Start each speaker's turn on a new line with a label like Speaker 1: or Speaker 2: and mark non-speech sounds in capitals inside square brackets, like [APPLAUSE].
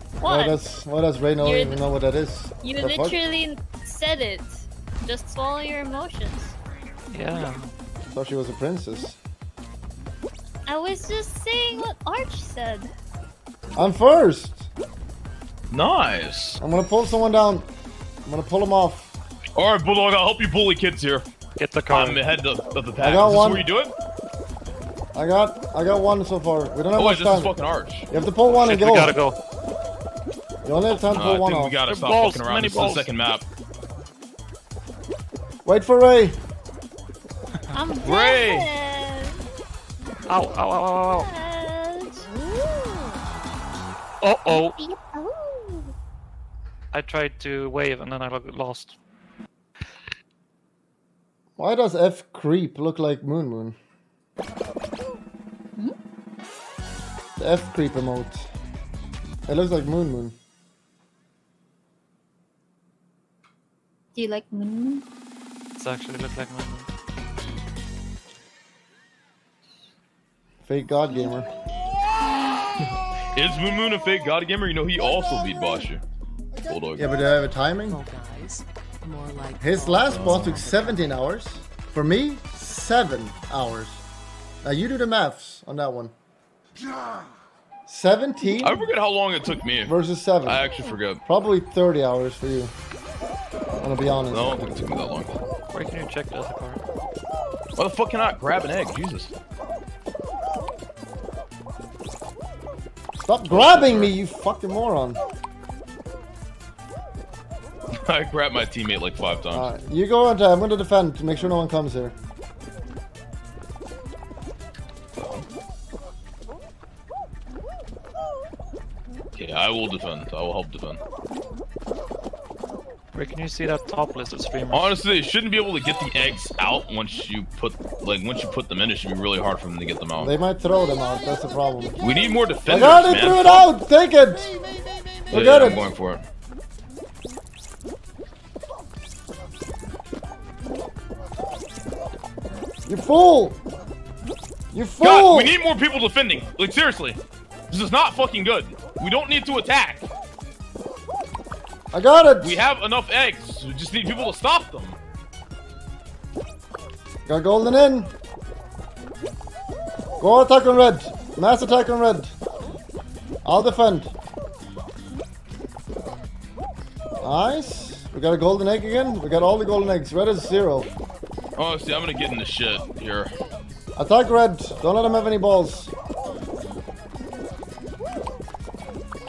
Speaker 1: Why
Speaker 2: What?
Speaker 1: does why does Ray know, even know what that is?
Speaker 2: you
Speaker 1: literally fuck?
Speaker 2: Literally said it. Just swallow your emotions.
Speaker 3: Yeah.
Speaker 1: Thought she was a princess.
Speaker 2: I was just saying what Arch said.
Speaker 1: I'm first.
Speaker 4: Nice.
Speaker 1: I'm gonna pull someone down. I'm gonna pull him off.
Speaker 4: All right, Bulldog. I'll help you bully kids here.
Speaker 3: Get the car.
Speaker 4: I'm ahead of, of the pack.
Speaker 1: I got
Speaker 4: is this
Speaker 1: one.
Speaker 4: where you do it?
Speaker 1: I got I got one so far. We don't have
Speaker 4: Oh wait,
Speaker 1: much
Speaker 4: this is fucking arch.
Speaker 1: You have to pull one
Speaker 3: Shit,
Speaker 1: and
Speaker 3: we
Speaker 1: go.
Speaker 3: gotta go.
Speaker 1: You only have time to pull
Speaker 4: Uh,
Speaker 1: pull
Speaker 4: I
Speaker 1: one
Speaker 4: think we gotta
Speaker 3: They're
Speaker 4: stop
Speaker 3: balls,
Speaker 4: fucking around.
Speaker 3: many
Speaker 4: This is the second map.
Speaker 1: Wait for Ray.
Speaker 2: I'm [LAUGHS]
Speaker 4: Ray!
Speaker 2: dead.
Speaker 3: Ow, ow, ow, ow, ow.
Speaker 2: Dead.
Speaker 3: Uh oh.
Speaker 2: Ooh.
Speaker 3: I tried to wave and then I got lost.
Speaker 1: Why does F creep look like Moon Moon? The F creep emote. It looks like Moon Moon.
Speaker 2: Do you like Moon Moon?
Speaker 3: It's actually look like my
Speaker 1: Fake God Gamer.
Speaker 4: Is Moon Moon a fake god gamer? You know he also beat Basha. Bulldog.
Speaker 1: Yeah, but do I have a timing?
Speaker 5: Guys. More like
Speaker 1: His last boss took 17 hours. For me, 7 hours. Now you do the maths on that one. 17
Speaker 4: I forget how long it took me.
Speaker 1: versus 7.
Speaker 4: I actually forget.
Speaker 1: Probably 30 hours for you. I'm gonna be honest.
Speaker 4: No, I don't think it took me that long.
Speaker 3: Where can you check the other card?
Speaker 4: Why the fuck can I grab an egg? Jesus.
Speaker 1: Stop grabbing me, you fucking moron. [LAUGHS]
Speaker 4: I grabbed my teammate like five times.
Speaker 1: Alright, you go on, I'm gonna defend to make sure no one comes here.
Speaker 4: Okay, I will defend. I will help defend.
Speaker 3: Where can you see that top list of streamers?
Speaker 4: Honestly, they shouldn't be able to get the eggs out once you put like once you put them in. It should be really hard for them to get them out.
Speaker 1: They might throw them out, that's the problem.
Speaker 4: We need more
Speaker 1: I
Speaker 4: defenders,
Speaker 1: got it,
Speaker 4: man.
Speaker 1: threw it out! Take it!
Speaker 4: Yeah,
Speaker 1: We got
Speaker 4: I'm going for it.
Speaker 1: You fool! You fool!
Speaker 4: God, we need more people defending. Like seriously, this is not fucking good. We don't need to attack.
Speaker 1: I got it!
Speaker 4: We have enough eggs. We just need people to stop them.
Speaker 1: Got golden in. Go attack on red. Mass attack on red. I'll defend. Nice. We got a golden egg again. We got all the golden eggs. Red is zero.
Speaker 4: Oh, see, I'm gonna get in the shit here.
Speaker 1: Attack red. Don't let him have any balls.